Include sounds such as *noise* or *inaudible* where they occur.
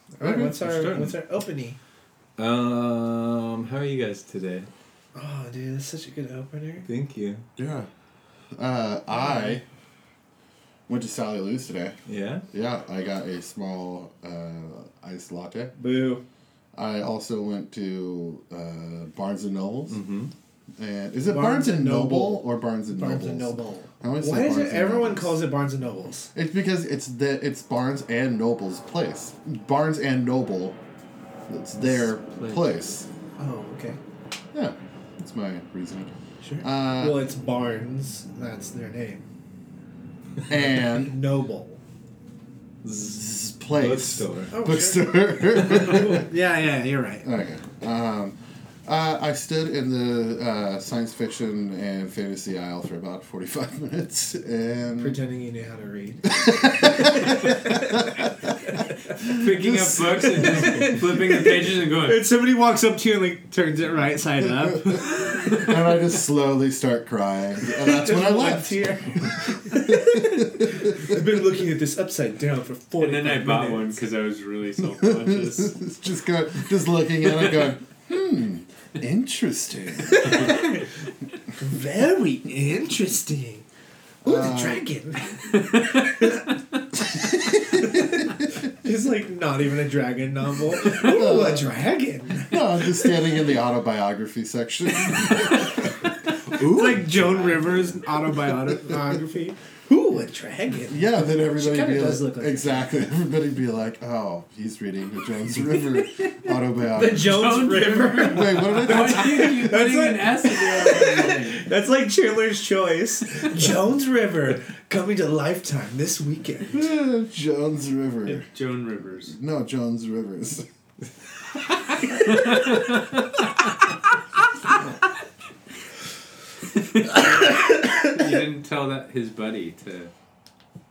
All right, Mm-hmm. Okay, what's we're our starting. what's our opening? Um, how are you guys today? Oh, dude, that's such a good opener. Thank you. Yeah. Uh, I went to Sally Lou's today. Yeah. Yeah, I got a small uh, iced latte. Boo. I also went to uh, Barnes and Nobles. Mm-hmm. And is it Barnes Barnes, and and Noble Noble. or Barnes and Barnes and Nobles? Noble. I always Why say is Barnes it and everyone Nobles. calls it Barnes and Nobles? It's because it's the it's Barnes and Noble's place. Barnes and Noble, it's their Place. place. Oh, okay, Yeah, that's my reasoning. sure. Uh, well, it's Barnes. That's their name. and Noble. s- place Bookstore. Oh, *laughs* sure. *laughs* bookstore. yeah, yeah, you're right. Okay. Um, uh, I stood in the uh, science fiction and fantasy aisle for about 45 *laughs* minutes and. Pretending you knew how to *laughs* read. picking up books and *laughs* just flipping the pages and going. And somebody walks up to you and like turns it right side *laughs* up. and I just slowly start crying. And that's when I left. *laughs* here. I've been looking at this upside down for forty. And then I bought one because I was really self *laughs* conscious. *laughs* just go, just looking at it going, hmm, interesting. Very interesting. Ooh, the *laughs* dragon. It's like not even a dragon novel. Ooh, a dragon. No, I'm just standing in the autobiography section. *laughs* It's like Joan Rivers autobiography. Ooh, a dragon. Yeah, then everybody kinda be does like, look like- exactly. Everybody be like, oh, he's reading the *laughs* Jones River The autobiography. Jones Joan River. River. Wait, what did I do? Why do you keep putting like- an S in there? That's like Chandler's Choice. Jones River coming to Lifetime this weekend. Eh, *laughs* Jones River. Joan Rivers. No, Jones Rivers. You didn't tell that his buddy to.